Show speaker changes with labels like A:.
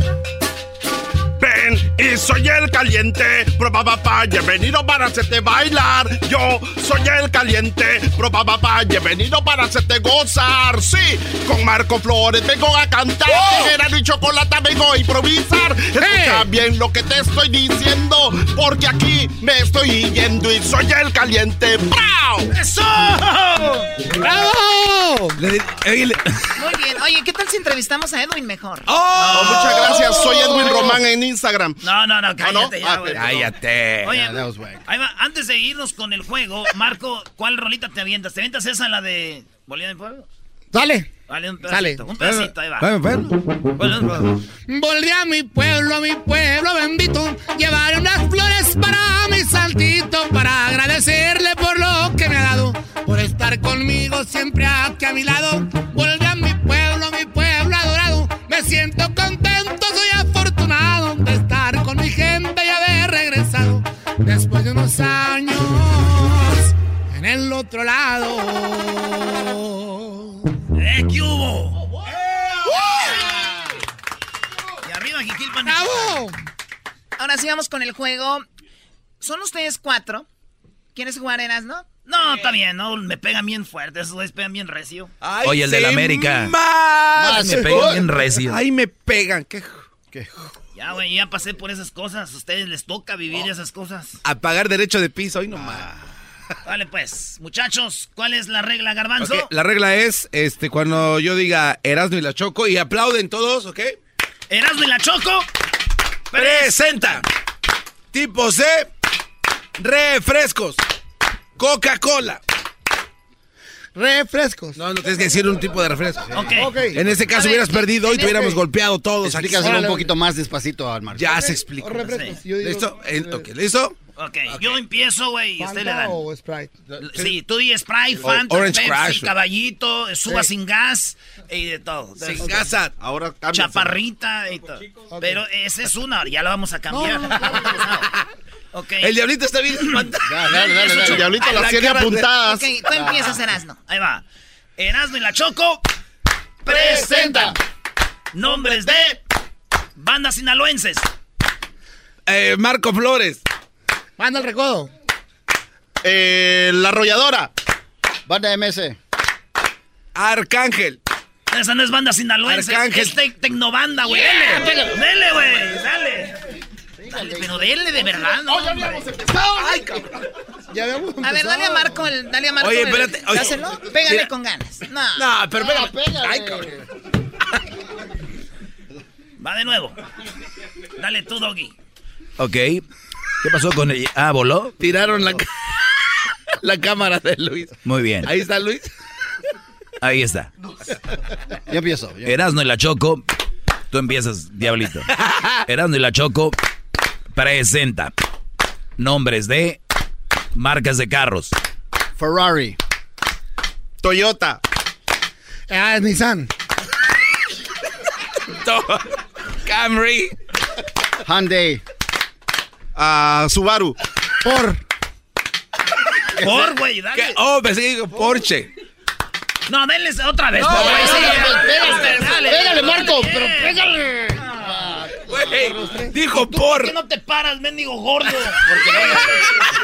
A: y soy el caliente, prueba papá, he venido para hacerte bailar. Yo soy el caliente, prueba papá, he venido para hacerte gozar. Sí, con Marco Flores vengo a cantar. Tijera y chocolate vengo a improvisar. Escucha bien lo que te estoy diciendo, porque aquí me estoy yendo y soy el caliente. ¡Bravo!
B: ¡Eso!
C: ¡Bravo!
D: eh,
C: Muy bien. Oye, ¿qué tal si entrevistamos a Edwin mejor?
A: Oh, muchas gracias. Soy Edwin Román en Instagram.
B: No, no, no, cállate
A: Ah,
B: ya,
A: no?
B: güey.
D: Cállate.
B: Oye, ahí va, antes de irnos con el juego, Marco, ¿cuál rolita te avientas? ¿Te avientas esa, la de Bolívar en Fuego?
E: Dale.
B: Vale, un pedacito, un pedacito, ahí va.
E: Volví a mi pueblo, a mi pueblo bendito. Llevaré unas flores para mi saltito. Para agradecerle por lo que me ha dado. Por estar conmigo siempre aquí a mi lado. Volví a mi pueblo, a Después de unos años en el otro lado.
B: ¡Eh, qué hubo! Y arriba, Jiquilpan.
C: ¡Bravo! Ahora sí vamos con el juego. Son ustedes cuatro. ¿Quieres jugar, Eras, no?
B: No, está bien, no, me pegan bien fuerte, esos güeyes pegan bien recio.
D: Oye, el del América.
F: Más.
D: Me pegan bien recio.
F: Ahí me pegan. ¿Qué?
B: Ya, güey, ya pasé por esas cosas. A ustedes les toca vivir esas cosas.
F: A pagar derecho de piso, hoy nomás.
B: Vale, pues, muchachos, ¿cuál es la regla, Garbanzo?
F: La regla es, este, cuando yo diga Erasmo y la Choco y aplauden todos, ¿ok?
B: Erasmo y la Choco.
F: Presenta. Tipo C. Refrescos. Coca-Cola.
E: Refrescos.
F: No, no tienes que decir un tipo de refresco.
B: Ok.
F: En ese caso
C: ver,
F: hubieras perdido y
C: en
F: te hubiéramos
C: este-
F: golpeado todos.
G: Explícaselo un poquito más despacito al Marco.
F: Ya se explicó.
E: refrescos. Yo digo-
F: ¿Listo? En- ok, ¿listo?
B: Ok, yo empiezo, güey, y usted le dan.
E: o Sprite?
B: Sí, tú di Sprite, Fanta,
F: Orange
B: Pepsi,
F: Crush.
B: caballito, suba
E: Sí.
B: sin gas y de todo.
F: Sin
B: Entonces,
F: gas.
A: Ahora.
B: Chaparrita y todo. Pero esa es una, ya la vamos a cambiar. Ok.
F: El diablito está bien espantado.
G: Dale, dale, dale, dale.
A: El diablito las
F: la
A: tiene apuntadas.
C: Ok, tú empiezas, Erasno.
B: Ahí va. Erasmo y la Choco presenta nombres de bandas sinaloenses.
F: Eh, Marco Flores.
E: Manda el recodo.
A: Eh, la arrolladora.
G: Banda MS.
F: Arcángel.
B: Esa no es banda sinaloense,
F: Arcángel.
B: es tec- tecnobanda, güey. Dele, dele, güey, dale. Dale, pero dele de verdad, ¿no? hombre.
E: Ya habíamos
C: A ver, dale a Marco el. Dale a Marco
F: Oye,
C: el-
F: espérate, oye.
C: dáselo. Pégale
F: Mira.
C: con ganas. No.
F: No, pero espérame.
G: pégale.
F: Ay, cabrón.
B: Va de nuevo. Dale tú, Doggy.
D: Ok. ¿Qué pasó con ella? Ah, voló.
F: Tiraron la, la cámara de Luis.
D: Muy bien.
F: Ahí está Luis.
D: Ahí está.
G: Yo empiezo. yo-
D: Erasno y la Choco. Tú empiezas, diablito. Erasno y la Choco presenta nombres de marcas de carros.
G: Ferrari.
A: Toyota.
E: Ah, Nissan.
F: Camry.
G: Hyundai.
A: Ah, Subaru.
E: Por.
B: Por, güey,
F: ¿Qué?
B: dale.
F: Oh, pensé que dijo Porsche.
B: No, denles otra vez,
G: No,
B: por güey. Sí,
G: pégale,
B: Dale,
G: pégale,
B: dale,
G: Marco, pero pégale.
F: Güey, dijo
B: ¿Tú
F: por.
B: ¿Por qué no te paras, mendigo gordo?